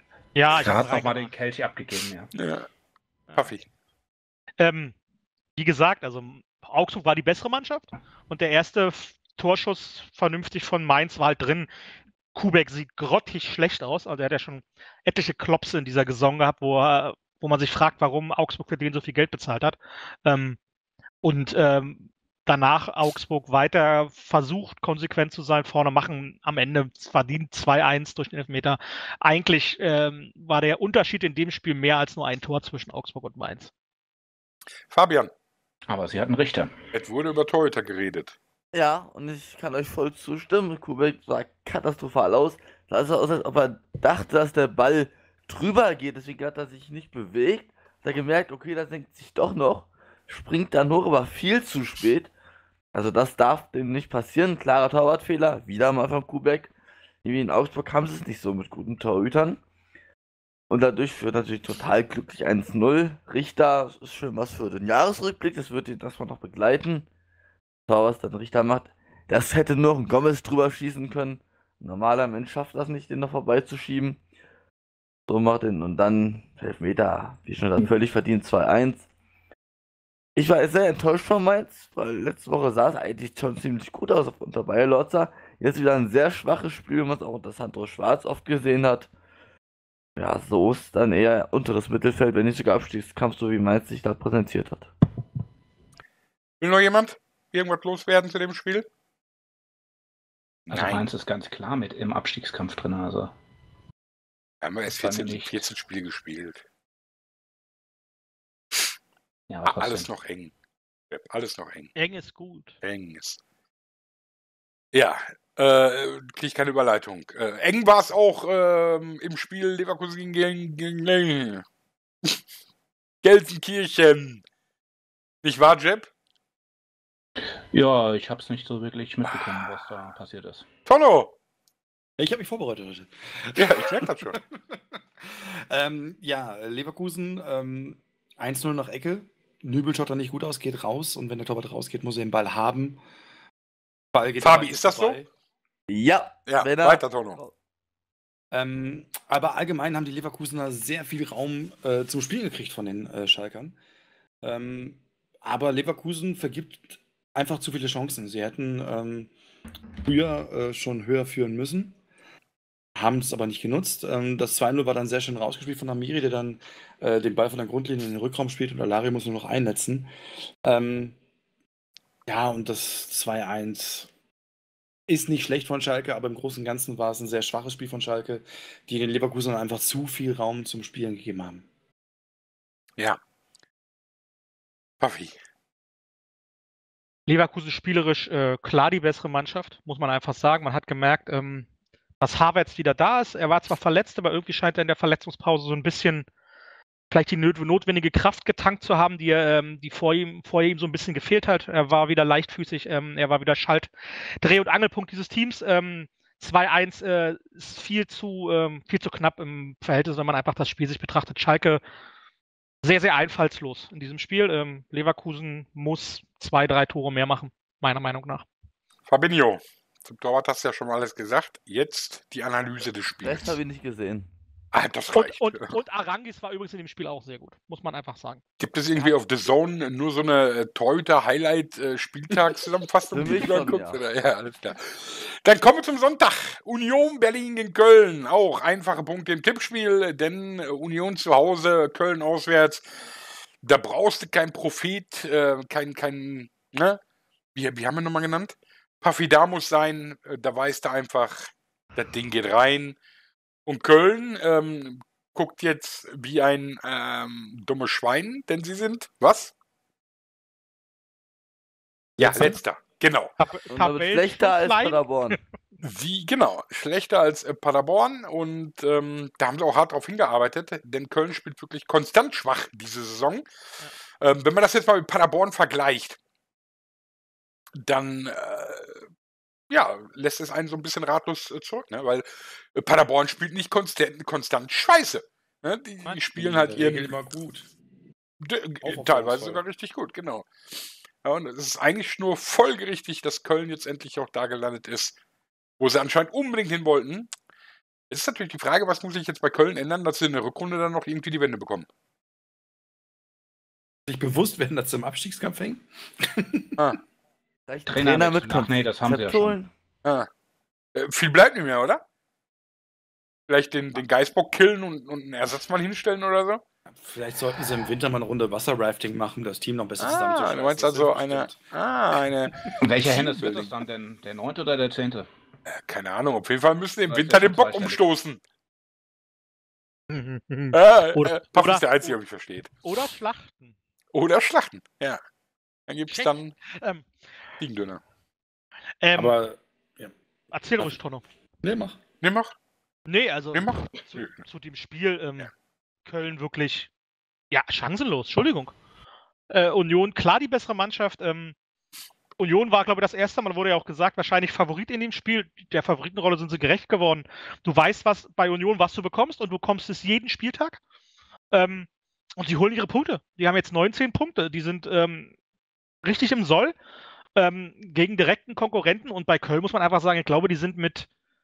Ja, ich Da hab hat nochmal den Kelch abgegeben, ja. ja. Puffy. Ähm, wie gesagt, also Augsburg war die bessere Mannschaft und der erste Torschuss vernünftig von Mainz war halt drin. Kubek sieht grottig schlecht aus. Also er hat ja schon etliche Klopse in dieser Saison gehabt, wo, er, wo man sich fragt, warum Augsburg für den so viel Geld bezahlt hat. Ähm, und ähm, danach Augsburg weiter versucht, konsequent zu sein, vorne machen am Ende verdient 2-1 durch den Elfmeter. Eigentlich ähm, war der Unterschied in dem Spiel mehr als nur ein Tor zwischen Augsburg und Mainz. Fabian, Aber sie hatten Richter. es wurde über Torhüter geredet. Ja, und ich kann euch voll zustimmen. Kubek sah katastrophal aus. Sah so aus, als ob er dachte, dass der Ball drüber geht. Deswegen hat er sich nicht bewegt. Hat er gemerkt, okay, das senkt sich doch noch. Springt dann hoch, aber viel zu spät. Also das darf dem nicht passieren. Klarer Torwartfehler. Wieder mal von Kubek. Wie in Augsburg haben sie es nicht so mit guten Torhütern. Und dadurch wird natürlich total glücklich 1-0. Richter ist schön was für den Jahresrückblick. Das wird ihn das mal noch begleiten. Schau, was dann Richter macht. Das hätte nur ein Gomez drüber schießen können. Ein normaler Mensch schafft das nicht, den noch vorbeizuschieben. So macht ihn und dann Elfmeter, wie schon dann völlig verdient 2-1. Ich war sehr enttäuscht von Mainz, weil letzte Woche sah es eigentlich schon ziemlich gut aus unter Bayer Lorza. Jetzt wieder ein sehr schwaches Spiel, was auch das Sandro Schwarz oft gesehen hat. Ja, so ist dann eher unteres Mittelfeld, wenn nicht sogar Abstiegskampf, so wie Mainz sich da präsentiert hat. Will noch jemand irgendwas loswerden zu dem Spiel? Also Nein. Mainz ist ganz klar mit im Abstiegskampf drin, also. Wir haben erst 14, 14 Spiele gespielt. Ja, alles noch eng. Alles noch eng. Eng ist gut. Eng ist. Ja, äh, kriege ich keine Überleitung. Äh, eng war es auch äh, im Spiel Leverkusen gegen, gegen Gelsenkirchen. Nicht wahr, Jeb? Ja, ich habe es nicht so wirklich mitbekommen, was da passiert ist. Tollo! Ich habe mich vorbereitet heute. Ja, ich merke das schon. ähm, ja, Leverkusen ähm, 1-0 nach Ecke. Nübel schaut da nicht gut aus, geht raus und wenn der Torwart rausgeht, muss er den Ball haben. Ball Fabi, ist das so? Ja, ja weiter, Tono. Ähm, aber allgemein haben die Leverkusener sehr viel Raum äh, zum Spielen gekriegt von den äh, Schalkern. Ähm, aber Leverkusen vergibt einfach zu viele Chancen. Sie hätten ähm, früher äh, schon höher führen müssen, haben es aber nicht genutzt. Ähm, das 2-0 war dann sehr schön rausgespielt von Amiri, der dann äh, den Ball von der Grundlinie in den Rückraum spielt und Alari muss nur noch einnetzen. Ähm, ja, und das 2-1 ist nicht schlecht von Schalke, aber im Großen und Ganzen war es ein sehr schwaches Spiel von Schalke, die den Leverkusen einfach zu viel Raum zum Spielen gegeben haben. Ja. Puffy. Leverkusen spielerisch äh, klar die bessere Mannschaft, muss man einfach sagen. Man hat gemerkt, ähm, dass Havertz wieder da ist. Er war zwar verletzt, aber irgendwie scheint er in der Verletzungspause so ein bisschen vielleicht die notwendige Kraft getankt zu haben, die, ähm, die vor, ihm, vor ihm so ein bisschen gefehlt hat. Er war wieder leichtfüßig, ähm, er war wieder Schalt, Dreh- und Angelpunkt dieses Teams. Ähm, 2-1 äh, ist viel zu, ähm, viel zu knapp im Verhältnis, wenn man einfach das Spiel sich betrachtet. Schalke sehr, sehr einfallslos in diesem Spiel. Ähm, Leverkusen muss zwei, drei Tore mehr machen, meiner Meinung nach. Fabinho, zum Torwart hast du ja schon mal alles gesagt. Jetzt die Analyse des Spiels. Das habe ich nicht gesehen. Ah, das reicht. Und, und, und, Arangis war übrigens in dem Spiel auch sehr gut, muss man einfach sagen. Gibt es irgendwie auf The Zone nur so eine äh, Torhüter-Highlight-Spieltagszusammenfassung, die du guckst? Ja. ja, alles klar. Dann kommen wir zum Sonntag. Union Berlin gegen Köln. Auch einfache Punkte im Tippspiel, denn Union zu Hause, Köln auswärts. Da brauchst du kein Prophet, äh, kein, kein, ne? Wie, wie haben wir nochmal genannt? Pafidamus sein, äh, da weißt du einfach, das Ding geht rein. Und Köln ähm, guckt jetzt wie ein ähm, dummes Schwein, denn sie sind was? Ja, letzter, genau. schlechter als Paderborn. Sie, genau, schlechter als äh, Paderborn und ähm, da haben sie auch hart drauf hingearbeitet, denn Köln spielt wirklich konstant schwach diese Saison. Ja. Ähm, wenn man das jetzt mal mit Paderborn vergleicht, dann äh, ja, lässt es einen so ein bisschen ratlos äh, zurück, ne? weil äh, Paderborn spielt nicht konstant, konstant scheiße. Ne? Die, die spielen halt ihren. immer gut. Äh, teilweise sogar richtig gut, genau. Ja, und es ist eigentlich nur folgerichtig, dass Köln jetzt endlich auch da gelandet ist, wo sie anscheinend unbedingt hin wollten. Es ist natürlich die Frage, was muss ich jetzt bei Köln ändern, dass sie in der Rückrunde dann noch irgendwie die Wende bekommen. Sich bewusst werden, dass sie im Abstiegskampf hängen? ah. Trainer, Trainer mit Ach, nee, das haben sie ja schon. Ah. Äh, viel bleibt nicht mehr, oder? Vielleicht den, den Geißbock killen und, und einen Ersatzmann hinstellen oder so? Vielleicht sollten sie im Winter mal eine Runde Wasserrafting machen, das Team noch besser ah, zusammenzuschalten. Du meinst also eine. Ah, eine. Welcher Hennes wird das dann denn? Der neunte oder der zehnte? Äh, keine Ahnung, auf jeden Fall müssen sie im Winter den Bock umstoßen. äh, oder, äh, Puff ist der Einzige, der mich versteht. Oder Schlachten. Oder Schlachten, ja. Dann gibt es dann ähm, Fliegendöner. Ähm, Aber, ja. Erzähl ruhig, Tonno. Nee, mach. Nee, mach. Nee, also nee, mach. Zu, zu, dem Spiel ähm, ja. Köln wirklich, ja, chancenlos, Entschuldigung. Äh, Union, klar die bessere Mannschaft. Ähm, Union war, glaube ich, das erste Mal, wurde ja auch gesagt, wahrscheinlich Favorit in dem Spiel. Der Favoritenrolle sind sie gerecht geworden. Du weißt, was bei Union, was du bekommst und du bekommst es jeden Spieltag. Ähm, und sie holen ihre Punkte. Die haben jetzt 19 Punkte. Die sind ähm, richtig im Soll ähm, gegen direkten Konkurrenten. Und bei Köln muss man einfach sagen, ich glaube, die sind mit,